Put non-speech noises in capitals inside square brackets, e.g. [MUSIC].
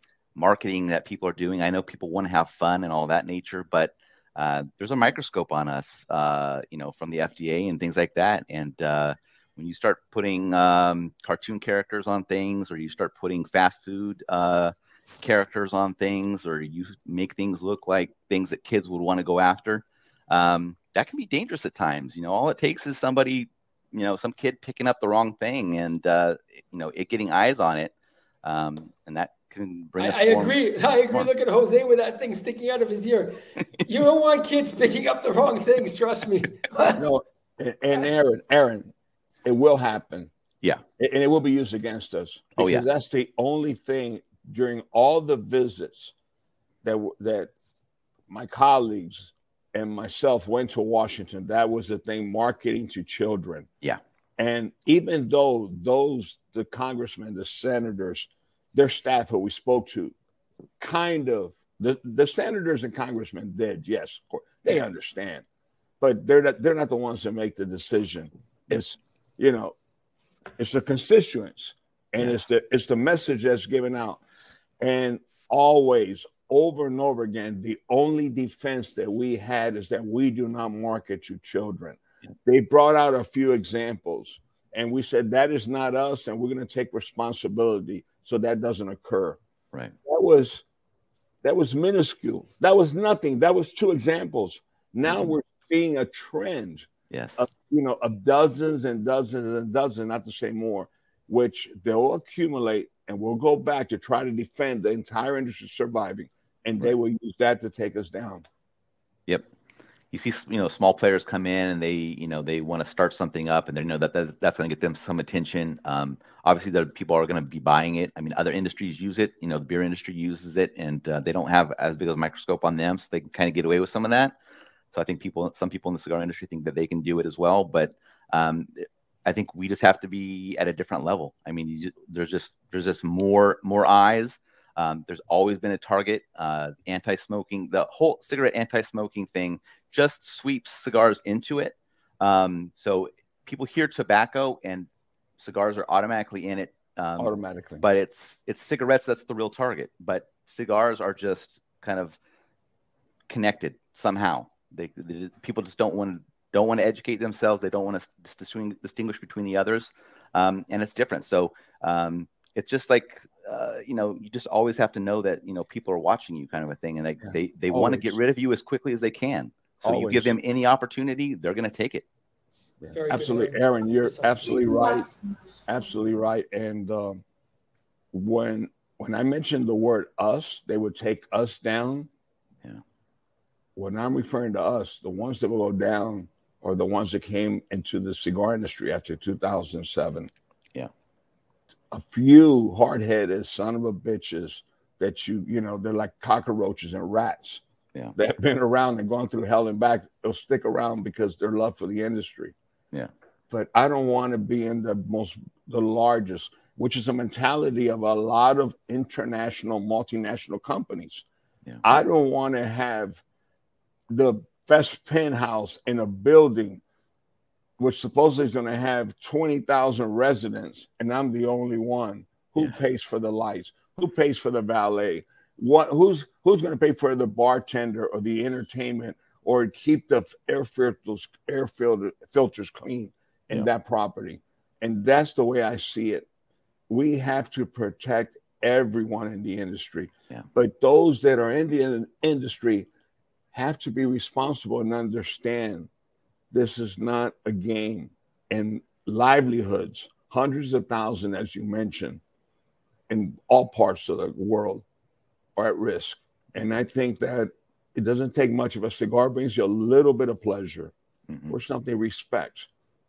marketing that people are doing. I know people want to have fun and all that nature, but uh, there's a microscope on us. Uh, you know, from the FDA and things like that, and uh, when you start putting um, cartoon characters on things or you start putting fast food uh, characters on things or you make things look like things that kids would want to go after um, that can be dangerous at times you know all it takes is somebody you know some kid picking up the wrong thing and uh, you know it getting eyes on it um, and that can bring I, [LAUGHS] I agree. I agree. form- Look at Jose with that thing sticking out of his ear. You don't want kids picking up the wrong things. Trust me. [LAUGHS] No, and, and Aaron, Aaron, it will happen. Yeah. and it will be used against us. Oh, yeah. that's the only thing during all the visits that that my colleagues and myself went to Washington, that was the thing marketing to children. Yeah. And even though those, the congressmen, the senators, their staff who we spoke to, kind of, the, the senators and congressmen did, yes, of course, they understand, but they're not, they're not the ones that make the decision. It's, you know, it's the constituents and yeah. it's the it's the message that's given out. And always over and over again, the only defense that we had is that we do not market to children. Yeah. They brought out a few examples, and we said that is not us, and we're going to take responsibility so that doesn't occur. Right. That was that was minuscule. That was nothing. That was two examples. Now mm-hmm. we're seeing a trend. Yes. Of, you know, of dozens and dozens and dozens, not to say more, which they'll accumulate and we'll go back to try to defend the entire industry surviving, and right. they will use that to take us down. Yep. You see, you know, small players come in and they, you know, they want to start something up, and they know that that's, that's going to get them some attention. Um, obviously, the people are going to be buying it. I mean, other industries use it. You know, the beer industry uses it, and uh, they don't have as big of a microscope on them, so they can kind of get away with some of that. So I think people, some people in the cigar industry, think that they can do it as well. But um, I think we just have to be at a different level. I mean, you, there's just there's just more more eyes. Um, there's always been a target. Uh, anti-smoking, the whole cigarette anti-smoking thing just sweeps cigars into it. Um, so people hear tobacco and cigars are automatically in it. Um, automatically, but it's it's cigarettes that's the real target. But cigars are just kind of connected somehow. They, they people just don't want to don't want to educate themselves. They don't want to distinguish between the others, um, and it's different. So um, it's just like uh, you know, you just always have to know that you know people are watching you, kind of a thing, and they yeah, they, they want to get rid of you as quickly as they can. So always. you give them any opportunity, they're going to take it. Yeah. Absolutely, Aaron, you're absolutely right. Absolutely right. And um, when when I mentioned the word "us," they would take us down. Yeah. When I'm referring to us, the ones that will go down or the ones that came into the cigar industry after 2007. Yeah. A few hard-headed son of a bitches that you, you know, they're like cockroaches and rats. Yeah. That have been around and gone through hell and back. They'll stick around because their love for the industry. Yeah. But I don't want to be in the most, the largest, which is a mentality of a lot of international, multinational companies. Yeah. I don't want to have the best penthouse in a building, which supposedly is going to have 20,000 residents, and I'm the only one. Who yeah. pays for the lights? Who pays for the valet? What? Who's who's going to pay for the bartender or the entertainment or keep the air filters air filter, filters clean in yeah. that property? And that's the way I see it. We have to protect everyone in the industry. Yeah. But those that are in the industry have to be responsible and understand this is not a game and livelihoods, hundreds of thousands, as you mentioned, in all parts of the world are at risk. And I think that it doesn't take much of a cigar brings you a little bit of pleasure mm-hmm. or something respect.